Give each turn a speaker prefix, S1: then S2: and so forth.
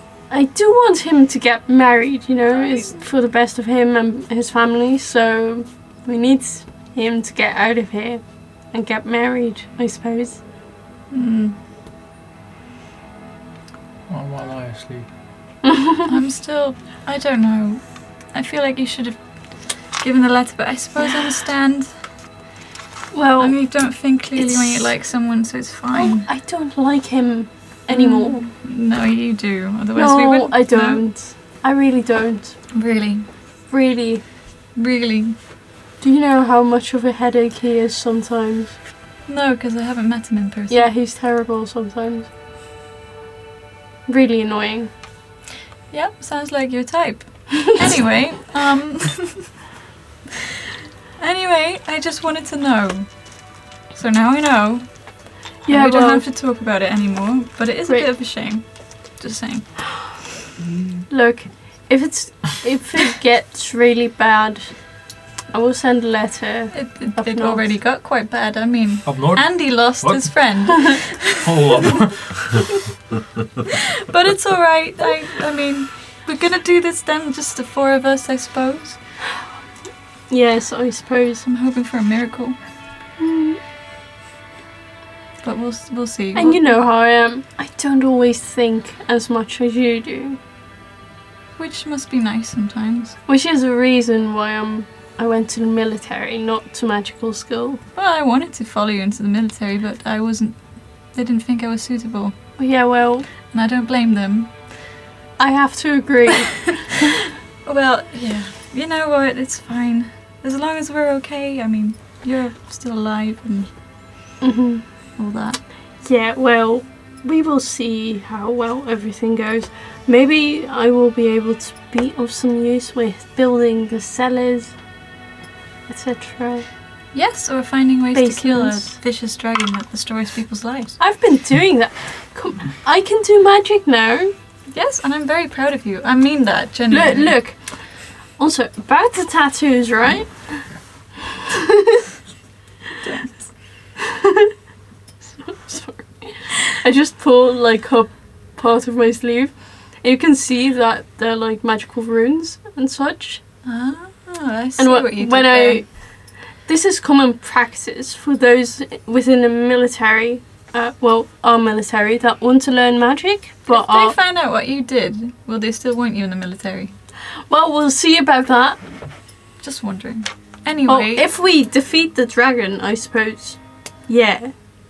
S1: I do want him to get married, you know, it's for the best of him and his family, so we need him to get out of here and get married, I suppose.
S2: Mm,
S3: While, while I sleep.
S2: I'm still. I don't know. I feel like you should have given the letter, but I suppose I understand.
S1: Well,
S2: I mean, you don't think clearly when you
S1: Oh. It's-
S2: like someone, so it's fine. Hmm.
S1: I, I don't like him anymore.
S2: No, you do. Otherwise, we
S1: no,
S2: wouldn't.
S1: I don't. I really don't.
S2: No. Really,
S1: Really.
S2: really,
S1: Do you know how much of a headache he is sometimes?
S2: no, because I haven't met him in person.
S1: Yeah, he's terrible sometimes. Really annoying.
S2: Yeah, sounds like your type. anyway, um. anyway, I just wanted to know. So now I know. and
S1: Yeah,
S2: we don't
S1: well,
S2: have to talk about it anymore. But it is
S1: Right.
S2: a bit of a shame. Just saying.
S1: look, if it's if it gets really bad, I will send a letter.
S2: It,
S1: Up
S2: it, it
S1: north.
S2: already got quite bad. I mean,
S3: Up north?
S2: Andy lost
S3: What?
S2: his friend,
S3: Oh, up.
S2: but it's all right. I, I mean, we're gonna do this then, just the four of us, I suppose.
S1: Yes, I suppose.
S2: I'm hoping for a miracle, but we'll s- we'll see.
S1: Mm. And you know how I am. I don't always think as much as you do,
S2: which must be nice sometimes.
S1: which is a reason why I'm. I went to the military, not to magical school.
S2: Well, I wanted to follow you into the military, but I wasn't. They didn't think I was suitable,
S1: But yeah, well,
S2: and I don't blame them.
S1: I have to agree.
S2: Well, yeah, you know what? It's fine as long as we're okay. I mean, you're still alive and
S1: hmm
S2: all that.
S1: Yeah, well, we will see how well everything goes. Maybe I will be able to be of some use with building the cellars, etc.
S2: Yes, or finding ways to kill a
S1: Basements.
S2: vicious dragon that destroys people's lives.
S1: I've been doing that. Come, I can do magic now.
S2: Yes, and I'm very proud of you. I mean that,
S1: Look,
S2: genuinely.
S1: look. Also, about the tattoos, right? Sorry. I just pulled like up part of my sleeve. You can see that they're like magical runes and such.
S2: Ah, I see
S1: and wh-
S2: what, you did
S1: when
S2: there.
S1: I, this is common practice for those within the military, uh, well, our military that want to learn magic, but
S2: if
S1: are
S2: they find out what you did, will they still want you in the military?
S1: well, we'll see about that.
S2: Just wondering.
S1: Oh,
S2: Anyway,
S1: if we defeat the dragon, I suppose. Yeah.